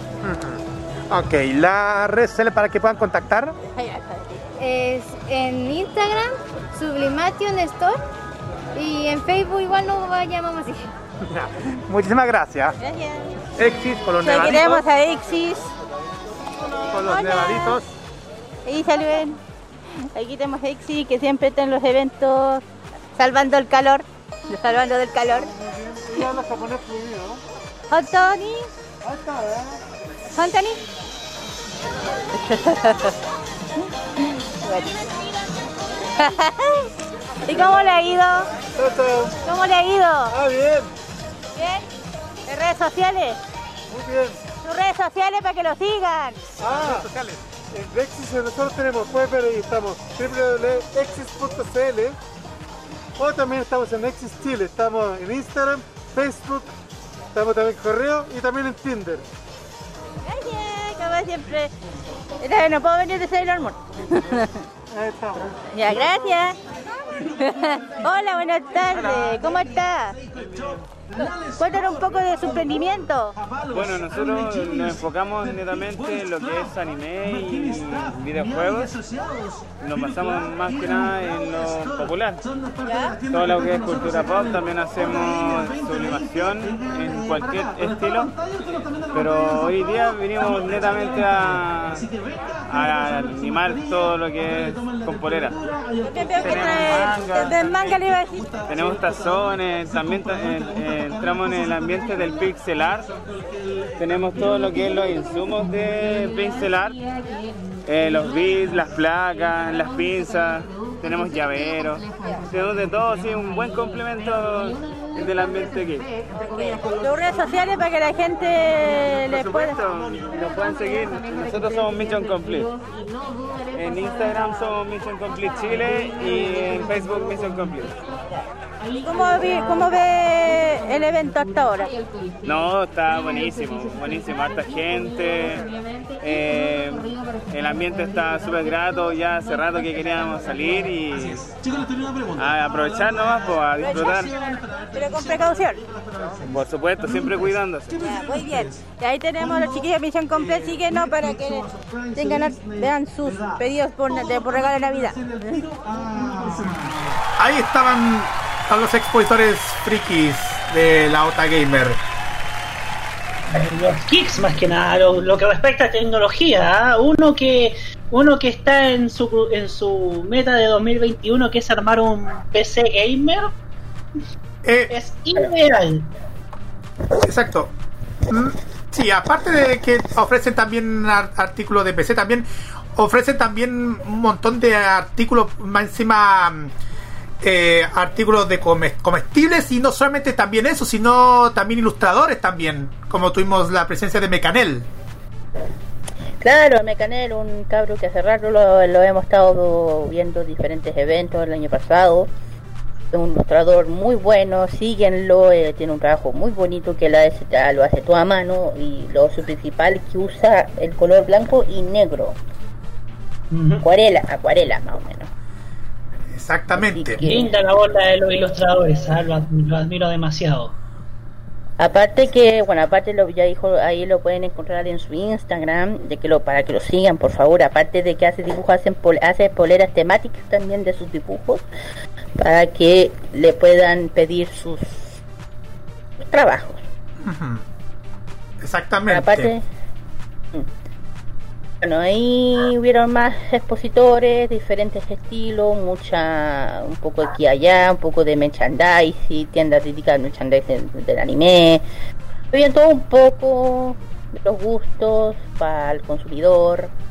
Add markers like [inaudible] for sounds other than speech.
Ok, la red social para que puedan contactar. [laughs] Es en Instagram, Sublimation Store y en Facebook igual nos llamamos así. [laughs] Muchísimas gracias. Gracias. Exis con los Aquí nevaditos. a Exis. Con los Hola. nevaditos. Ahí saluden. Aquí tenemos a Exis que siempre está en los eventos salvando el calor. Salvando del calor. Anthony. Anthony. [laughs] ¿Y cómo le ha ido? ¿Cómo le ha ido? Ah, bien. ¿Bien? ¿En redes sociales? Muy bien. Sus redes sociales para que lo sigan. Ah, en Exis nosotros tenemos, puedes ver ahí estamos, www.exis.cl o también estamos en Exis Chile, estamos en Instagram Facebook, estamos también en correo y también en Tinder. Gracias, como siempre. No puedo venir de Sailor [laughs] Moon. Ya, gracias. [laughs] Hola, buenas tardes. ¿Cómo está? Cuéntanos un poco de su emprendimiento. Bueno, nosotros nos enfocamos netamente en lo que es anime y videojuegos. Nos basamos más que nada en lo popular. Todo lo que es cultura pop, también hacemos sublimación en cualquier estilo. Pero hoy día venimos netamente a, a animar todo lo que es con polera. Del manga. Tenemos tazones, también ta- eh, entramos en el ambiente del pixel art. Tenemos todo lo que es los insumos de pixel art, eh, los bits, las placas, las pinzas, tenemos llaveros, tenemos de todo, sí, un buen complemento del ambiente geek. Tus redes sociales para que la gente les pueda. Nos pueden seguir, nosotros somos Mission Complete. En Instagram somos Mission Complete Chile y en Facebook Mission Complete. ¿Cómo, vi- ¿Cómo ve el evento hasta ahora? No, está buenísimo, buenísimo, harta gente, eh, el ambiente está súper grato, ya hace rato que queríamos salir y a aprovechar nomás, pues, a disfrutar, Pero con precaución. por supuesto, siempre cuidándose. Ya, muy bien. Y ahí tenemos a los chiquillos de Misión Completa, síguenos para que tengan, vean sus pedidos por, de, por regalo de Navidad. Ahí estaban a los expositores frikis de la OTA Gamer. los kicks más que nada, lo, lo que respecta a tecnología, ¿ah? uno que uno que está en su en su meta de 2021 que es armar un PC gamer es ideal. Exacto. Mm, Sí, aparte de que ofrecen también ar- artículos de PC, también ofrecen también un montón de artículos más encima eh, artículos de come- comestibles y no solamente también eso, sino también ilustradores también, como tuvimos la presencia de Mecanel. Claro, Mecanel, un cabro que hace rato lo, lo hemos estado viendo en diferentes eventos el año pasado. Es un ilustrador muy bueno, síguenlo, eh, tiene un trabajo muy bonito que la hace- lo hace todo a mano y lo su principal que usa el color blanco y negro. Acuarela, acuarela más o menos. Exactamente. Linda la bola de los ilustradores, ¿ah? lo, admi- lo admiro demasiado. Aparte que, bueno, aparte lo ya dijo, ahí lo pueden encontrar en su Instagram, de que lo para que lo sigan, por favor. Aparte de que hace dibujos, hacen pol- hace poleras temáticas también de sus dibujos, para que le puedan pedir sus trabajos. Exactamente. Aparte, mm. Bueno, ahí hubieron más expositores, diferentes estilos, mucha, un poco de aquí y allá, un poco de merchandising, tiendas dedicadas al merchandising del, del anime. Había todo un poco de los gustos para el consumidor,